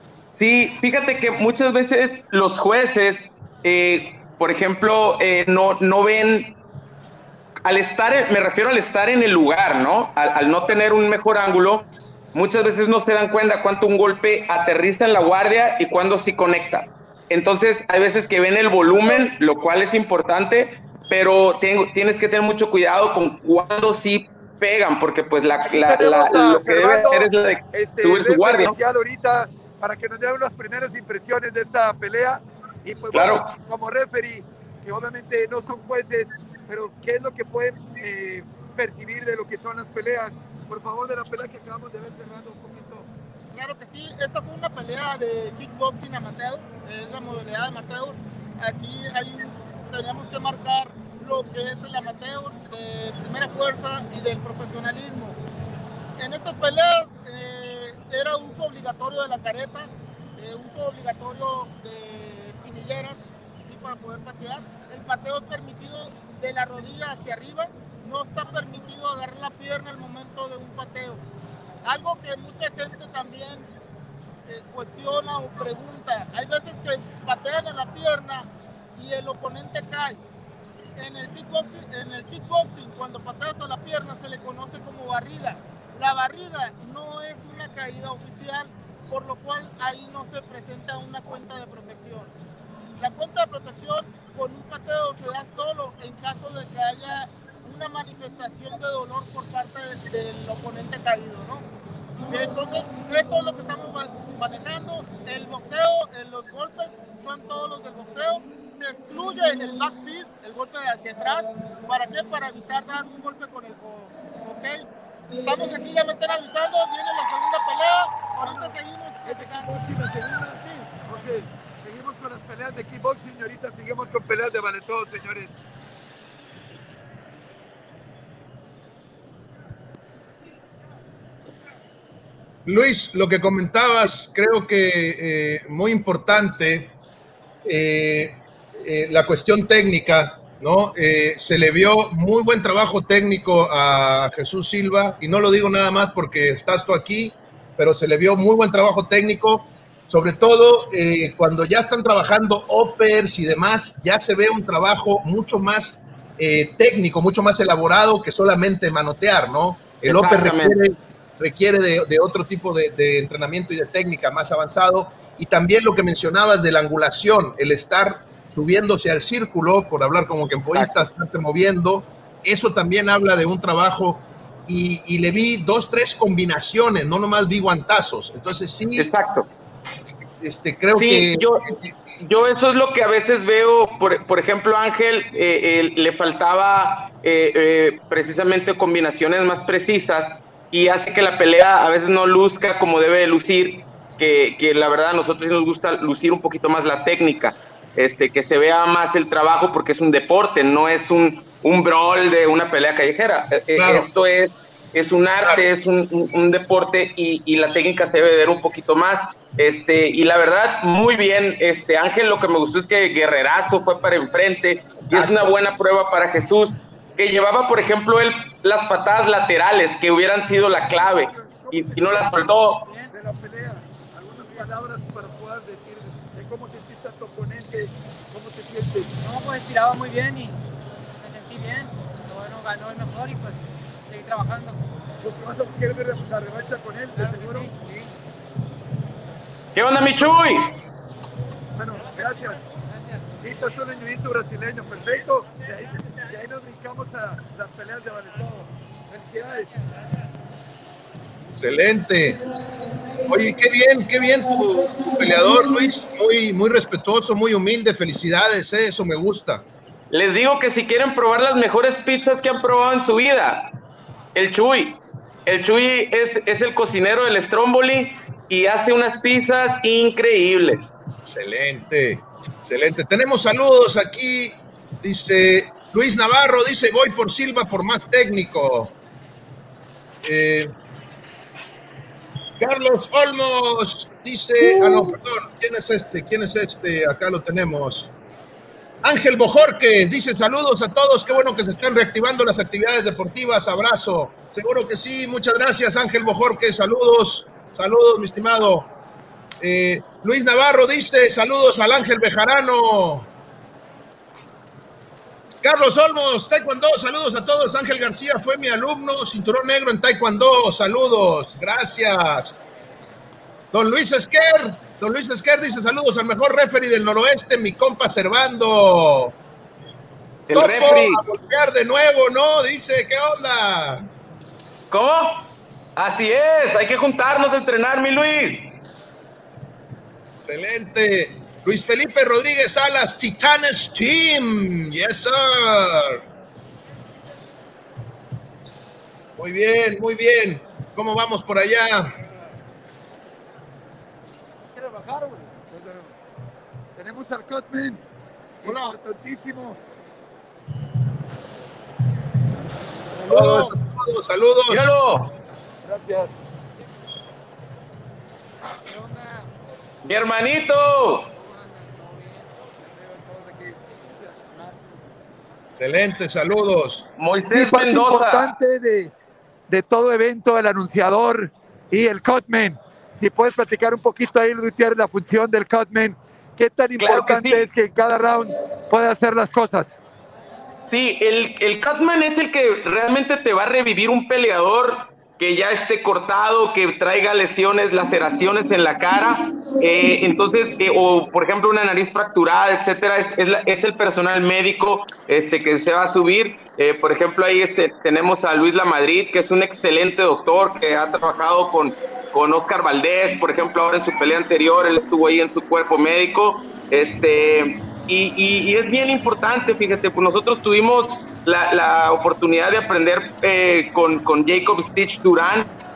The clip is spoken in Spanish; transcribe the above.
Sí, fíjate que muchas veces los jueces, eh, por ejemplo, eh, no, no ven, al estar, me refiero al estar en el lugar, ¿no? Al, al no tener un mejor ángulo, muchas veces no se dan cuenta cuánto un golpe aterriza en la guardia y cuándo sí conecta. Entonces, hay veces que ven el volumen, lo cual es importante, pero tengo- tienes que tener mucho cuidado con cuándo sí pegan, porque pues la, la- la- Tenemos a lo que debe hacer es la de este, subir su guardia. ahorita para que nos dé unas primeras impresiones de esta pelea. Y pues Claro. bueno, como referee, que obviamente no son jueces, pero qué es lo que pueden eh, percibir de lo que son las peleas. Por favor, de la pelea que acabamos de ver, Fernando, un poquito. Claro que sí, esta fue una pelea de kickboxing amateur, es la modalidad amateur. Aquí hay, tenemos que marcar lo que es el amateur de primera fuerza y del profesionalismo. En estas peleas eh, era uso obligatorio de la careta, eh, uso obligatorio de espinilleras ¿sí? para poder patear. El pateo es permitido de la rodilla hacia arriba, no está permitido agarrar la pierna al momento de un pateo. Algo que mucha gente también eh, cuestiona o pregunta. Hay veces que patean en la pierna y el oponente cae. En el kickboxing, en el kickboxing cuando pateas a la pierna se le conoce como barrida. La barrida no es una caída oficial, por lo cual ahí no se presenta una cuenta de protección. La cuenta de protección con un pateo se da solo en caso de que haya una manifestación de dolor por parte de- del oponente caído, ¿no? Entonces, esto es lo que estamos ma- manejando. El boxeo, eh, los golpes son todos los del boxeo. Se excluye el back fist, el golpe de hacia atrás. ¿Para qué? Para evitar dar un golpe con el codo. ¿Ok? Estamos aquí, ya me están avisando. Viene la segunda pelea. Ahorita seguimos. Kickboxing, la segunda, sí. Ok, con las peleas de kickboxing y ahorita seguimos con peleas de vale todo, señores. Luis, lo que comentabas, creo que eh, muy importante, eh, eh, la cuestión técnica, ¿no? Eh, se le vio muy buen trabajo técnico a Jesús Silva, y no lo digo nada más porque estás tú aquí, pero se le vio muy buen trabajo técnico, sobre todo eh, cuando ya están trabajando OPERS y demás, ya se ve un trabajo mucho más eh, técnico, mucho más elaborado que solamente manotear, ¿no? El OPER Exactamente. requiere requiere de, de otro tipo de, de entrenamiento y de técnica más avanzado. Y también lo que mencionabas de la angulación, el estar subiéndose al círculo, por hablar como que en poista, estarse moviendo, eso también habla de un trabajo. Y, y le vi dos, tres combinaciones, no nomás vi guantazos. Entonces sí, Exacto. Este, creo Sí, que... yo, yo eso es lo que a veces veo, por, por ejemplo, Ángel, eh, eh, le faltaba eh, precisamente combinaciones más precisas y hace que la pelea a veces no luzca como debe de lucir, que, que la verdad a nosotros nos gusta lucir un poquito más la técnica, este, que se vea más el trabajo porque es un deporte, no es un, un brawl de una pelea callejera. Claro. Esto es, es un arte, es un, un- un deporte y, y la técnica se debe ver un poquito más. Este, y la verdad, muy bien, este Ángel, lo que me gustó es que Guerrerazo fue para enfrente y es una buena prueba para Jesús, que llevaba, por ejemplo, él las patadas laterales que hubieran sido la clave y, y no las soltó. de la pelea. Algunas palabras para poder decir de cómo sentiste a tu oponente, cómo te sientes. No, pues tiraba muy bien y me sentí bien. Bueno, ganó el mejor y pues trabajando. Vas a querer ver la revancha con él, de Claro que seguro. sí, sí. ¿Qué onda, mi Chuy? Bueno, gracias. Gracias. Listo, es un jiu brasileño, perfecto. De ahí, nos brincamos a las peleas de vale todo. Felicidades. Excelente. Oye, qué bien, qué bien tu, tu peleador, Luis. Muy, muy respetuoso, muy humilde. Felicidades, ¿eh? eso me gusta. Les digo que si quieren probar las mejores pizzas que han probado en su vida, el Chuy. El Chuy es, es el cocinero del Stromboli y hace unas pizzas increíbles. Excelente, excelente. Tenemos saludos aquí. Dice Luis Navarro, dice, voy por Silva por más técnico. Eh, Carlos Olmos dice, ah, no, perdón, ¿quién es este? ¿Quién es este? Acá lo tenemos. Ángel Bojorques dice saludos a todos, qué bueno que se están reactivando las actividades deportivas, abrazo. Seguro que sí, muchas gracias Ángel Bojorques, saludos, saludos mi estimado. Eh, Luis Navarro dice saludos al Ángel Bejarano. Carlos Olmos, Taekwondo, saludos a todos. Ángel García fue mi alumno, cinturón negro en Taekwondo, saludos, gracias. Don Luis Esquer, don Luis Esquer dice saludos al mejor referee del noroeste, mi compa Servando. El Topo, refri. a golpear de nuevo, ¿no? Dice, ¿qué onda? ¿Cómo? Así es, hay que juntarnos a entrenar, mi Luis. Excelente. Luis Felipe Rodríguez Salas, Titanes Team. Yes, sir. Muy bien, muy bien. ¿Cómo vamos por allá? Tenemos al Cutman. Importantísimo. Saludos, saludos, saludos. Míralo, Gracias. ¿Qué onda? mi hermanito. Excelente, saludos. Sí, Moisés parte Mendoza. importante de, de todo evento, el anunciador y el Cutman. Si puedes platicar un poquito ahí, Luis Gutiérrez, la función del Cutman. ¿Qué tan Claro que importante sí. es que en cada round pueda hacer las cosas? Sí, el, el Cutman es el que realmente te va a revivir un peleador que ya esté cortado, que traiga lesiones, laceraciones en la cara, eh, entonces, eh, o por ejemplo una nariz fracturada, etcétera, es, es, la- es el personal médico este, que se va a subir. Eh, por ejemplo, ahí este, tenemos a Luis Lamadrid, que es un excelente doctor que ha trabajado con, con Oscar Valdés, por ejemplo, ahora en su pelea anterior, él estuvo ahí en su cuerpo médico. Este, y, y- y es bien importante, fíjate, pues nosotros tuvimos la, la oportunidad de aprender eh, con, con Jacob Stitch Durán,